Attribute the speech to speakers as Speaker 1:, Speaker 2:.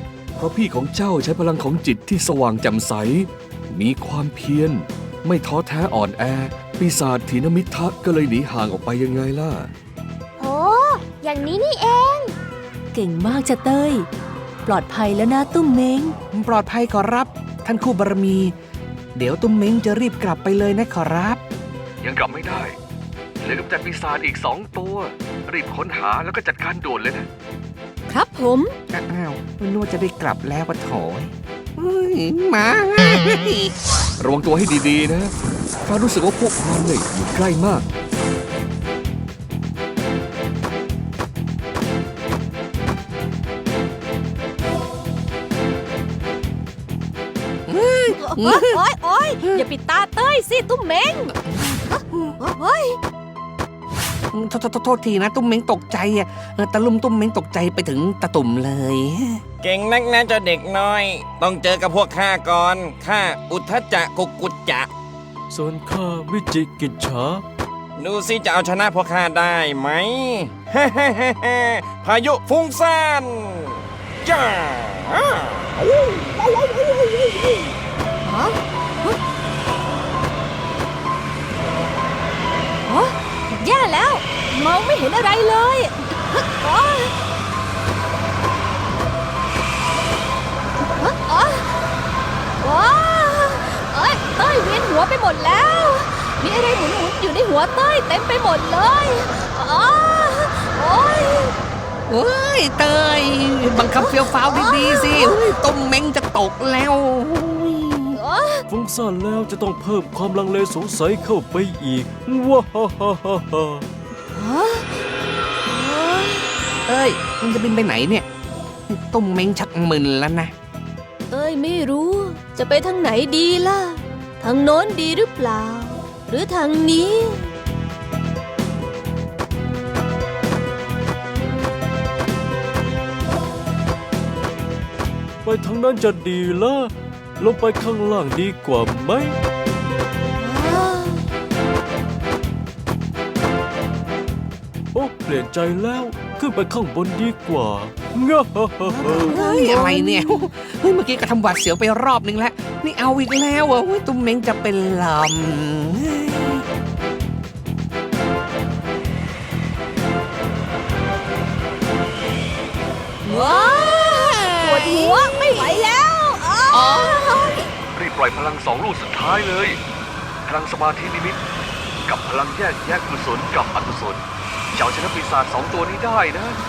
Speaker 1: เพราะพี่ของเจ้าใช้พลังของจิตที่สว่างแจ่มใส มีความเพียร ไม่ท้อแท้อ่อนแอ ปีศาจถีนมิทะก็เลยหนีห่างออกไปยังไงล่ะ
Speaker 2: โหอย่างนี้นี่เอง
Speaker 3: เก่งมากจะเต้ย ปลอดภัยแล้วนะตุ้มเม้ง
Speaker 4: ปลอดภัยขอรับ ท่านคู่บารมี เดี๋ยวตุ้มเม้งจะรีบกลับไปเลยนะขอรับ
Speaker 1: ยังกลับไม่ได้เหลือกำจัดปีศาจอีกสองตัว รีบค้นหาแล้วก็จัดการด่วนเลยนะ
Speaker 5: ครับผม
Speaker 4: อ้าวไม่รู้ว่าจะได้กลับแล้วปะโถยเฮ้ยมา
Speaker 1: ระวังตัวให้ดีๆนะฟ้ารู้สึกว่าพวกมันเนี่ยอยู่ใกล้มาก
Speaker 5: อ๊ยโอ๊ยโอ๊ยอย่าปิดตาเต้ยสิตุ้มเม้งโอ๊ย
Speaker 4: โทษโทษโทษทีนะ ตุ้มเม้งตกใจอะเออตะลุมตุ้มเม้งตกใจไปถึงตะตุ่มเลย
Speaker 6: เก่งนักนะเจ้าเด็กน้อย ต้องเจอกับพวกข้าก่อนข้าอุทธจักกุกุจจะ
Speaker 7: ส่วนข้าวิจิกิจฉา
Speaker 6: ดูสิจะเอาชนะพวกข้าได้ไหม พายุฟุ้งซ่านจ้า
Speaker 5: ฮะฮะแย่แล้ว มองไม่เห็นอะไรเลยโอ๊ยฮะอ๋อว้าเอ้ยเต้ยเวียนหัวไปหมดแล้ว มีอะไรหมุนๆอยู่ในหัวเต้ยเต็มไปหมดเลยอ๋อโอ๊ย
Speaker 4: เฮ้ยเตยบังคับเฟี้ยวฟ้าวดีๆสิเฮ้ยตุ้มเม้งจะตกแล้ว
Speaker 7: ฟุ้งซ่านแล้วจะต้องเพิ่มความลังเลสงสัยเข้าไปอีก ว้าฮ่าฮ่าฮ่าฮ่า
Speaker 4: เอ้ยมันจะบินไปไหนเนี่ย ตุ้มเม้งชักมึนแล้วนะ
Speaker 5: เต้ยไม่รู้ จะไปทางไหนดีล่ะ ทางโน้นดีหรือเปล่า หรือทางนี้
Speaker 7: ไปทางนั้นจะดีละ ลงไปข้างล่างดีกว่าไหม โอ้ เปลี่ยนใจแล้ว ขึ้นไปข้างบนดีกว่าง่าฮ่าฮ่าฮ่า
Speaker 4: เฮ้ยอะไรเนี่ยเฮ้ยเมื่อกี้ก็ทำหวาดเสียวไปรอบนึงแล้ว นี่เอาอีกแล้วเหรอะเฮ้ยตุ้มเม้งจะเป็นลม
Speaker 5: ปล่อ
Speaker 1: ยพลังสองลูกสุดท้ายเลย พลังสมาธินิมิต กับพลังแยกแยกกุศลกับอกุศลจะเอาชนะปีศาจสองตัวนี้ได้นะ